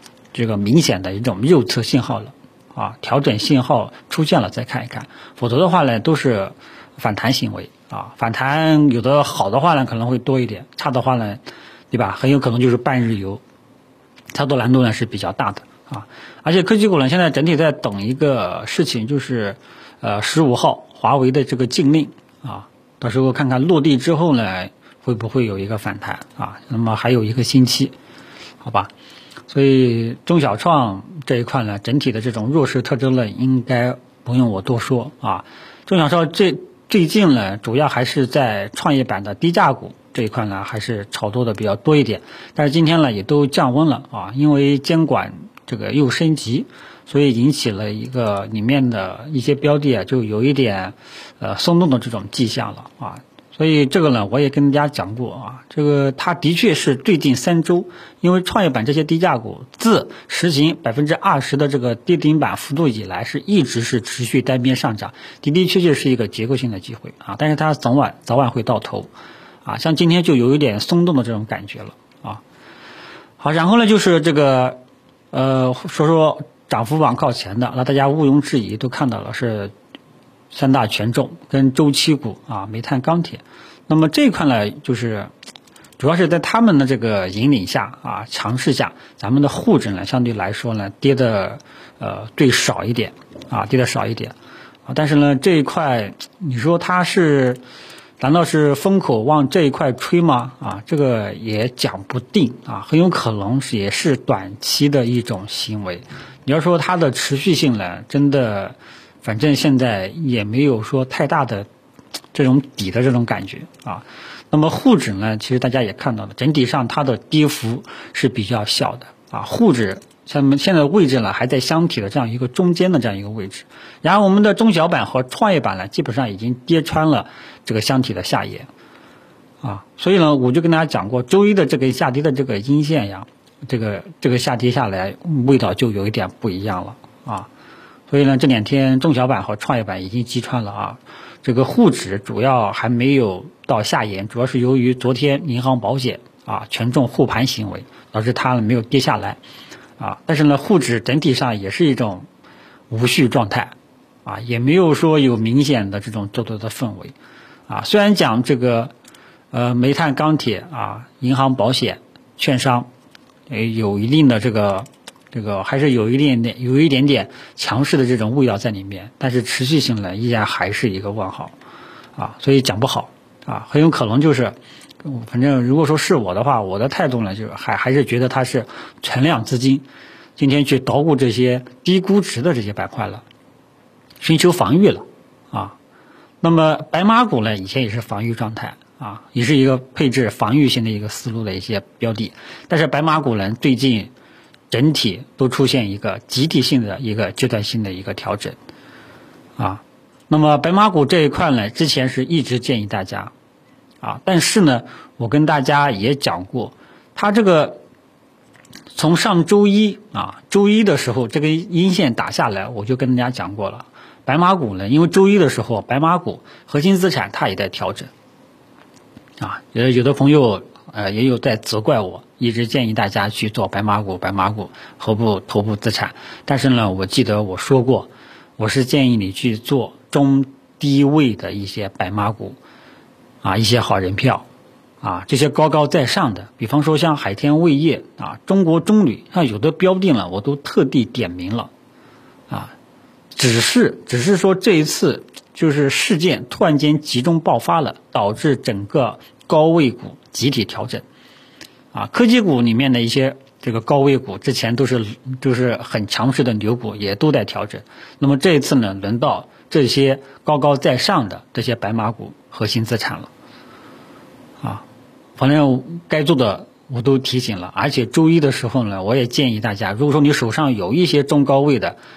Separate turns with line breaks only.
这个明显的一种右侧信号了，啊，调整信号出现了再看一看，否则的话呢，都是反弹行为啊，反弹有的好的话呢可能会多一点，差的话呢，对吧？很有可能就是半日游，操作难度呢是比较大的啊，而且科技股呢现在整体在等一个事情，就是呃十五号华为的这个禁令啊。到时候看看落地之后呢，会不会有一个反弹啊？那么还有一个星期，好吧？所以中小创这一块呢，整体的这种弱势特征呢，应该不用我多说啊。中小创这最近呢，主要还是在创业板的低价股这一块呢，还是炒作的比较多一点。但是今天呢，也都降温了啊，因为监管这个又升级。所以引起了一个里面的一些标的啊，就有一点呃松动的这种迹象了啊。所以这个呢，我也跟大家讲过啊，这个它的确是最近三周，因为创业板这些低价股自实行百分之二十的这个跌停板幅度以来，是一直是持续单边上涨，的的确确是一个结构性的机会啊。但是它早晚早晚会到头啊，像今天就有一点松动的这种感觉了啊。好，然后呢就是这个呃说说。涨幅榜靠前的，那大家毋庸置疑都看到了是三大权重跟周期股啊，煤炭、钢铁。那么这一块呢，就是主要是在他们的这个引领下啊，强势下，咱们的沪指呢相对来说呢跌的呃最少一点啊，跌的少一点啊。但是呢这一块，你说它是？难道是风口往这一块吹吗？啊，这个也讲不定啊，很有可能是也是短期的一种行为。你要说它的持续性呢，真的，反正现在也没有说太大的这种底的这种感觉啊。那么沪指呢，其实大家也看到了，整体上它的跌幅是比较小的啊。沪指像现在的位置呢还在箱体的这样一个中间的这样一个位置，然后我们的中小板和创业板呢基本上已经跌穿了这个箱体的下沿，啊，所以呢我就跟大家讲过，周一的这个下跌的这个阴线呀，这个这个下跌下来味道就有一点不一样了。啊，所以呢这两天中小板和创业板已经击穿了啊，这个沪指主要还没有到下沿，主要是由于昨天银行保险啊权重护盘行为导致它没有跌下来。啊，但是呢，沪指整体上也是一种无序状态，啊，也没有说有明显的这种做多的氛围，啊，虽然讲这个，呃，煤炭、钢铁啊，银行、保险、券商，诶，有一定的这个，这个还是有一点点，有一点点强势的这种味道在里面，但是持续性呢，依然还是一个问号，啊，所以讲不好，啊，很有可能就是。反正如果说是我的话，我的态度呢，就是还还是觉得它是存量资金，今天去捣鼓这些低估值的这些板块了，寻求防御了啊。那么白马股呢，以前也是防御状态啊，也是一个配置防御性的一个思路的一些标的。但是白马股呢，最近整体都出现一个集体性的一个阶段性的一个调整啊。那么白马股这一块呢，之前是一直建议大家。啊，但是呢，我跟大家也讲过，它这个从上周一啊，周一的时候这个阴线打下来，我就跟大家讲过了。白马股呢，因为周一的时候，白马股核心资产它也在调整，啊，有有的朋友呃也有在责怪我，一直建议大家去做白马股，白马股头部头部资产。但是呢，我记得我说过，我是建议你去做中低位的一些白马股。啊，一些好人票，啊，这些高高在上的，比方说像海天味业啊，中国中铝，像有的标的了，我都特地点名了，啊，只是只是说这一次就是事件突然间集中爆发了，导致整个高位股集体调整，啊，科技股里面的一些这个高位股之前都是都是很强势的牛股，也都在调整，那么这一次呢，轮到这些高高在上的这些白马股核心资产了。啊，反正该做的我都提醒了，而且周一的时候呢，我也建议大家，如果说你手上有一些中高位的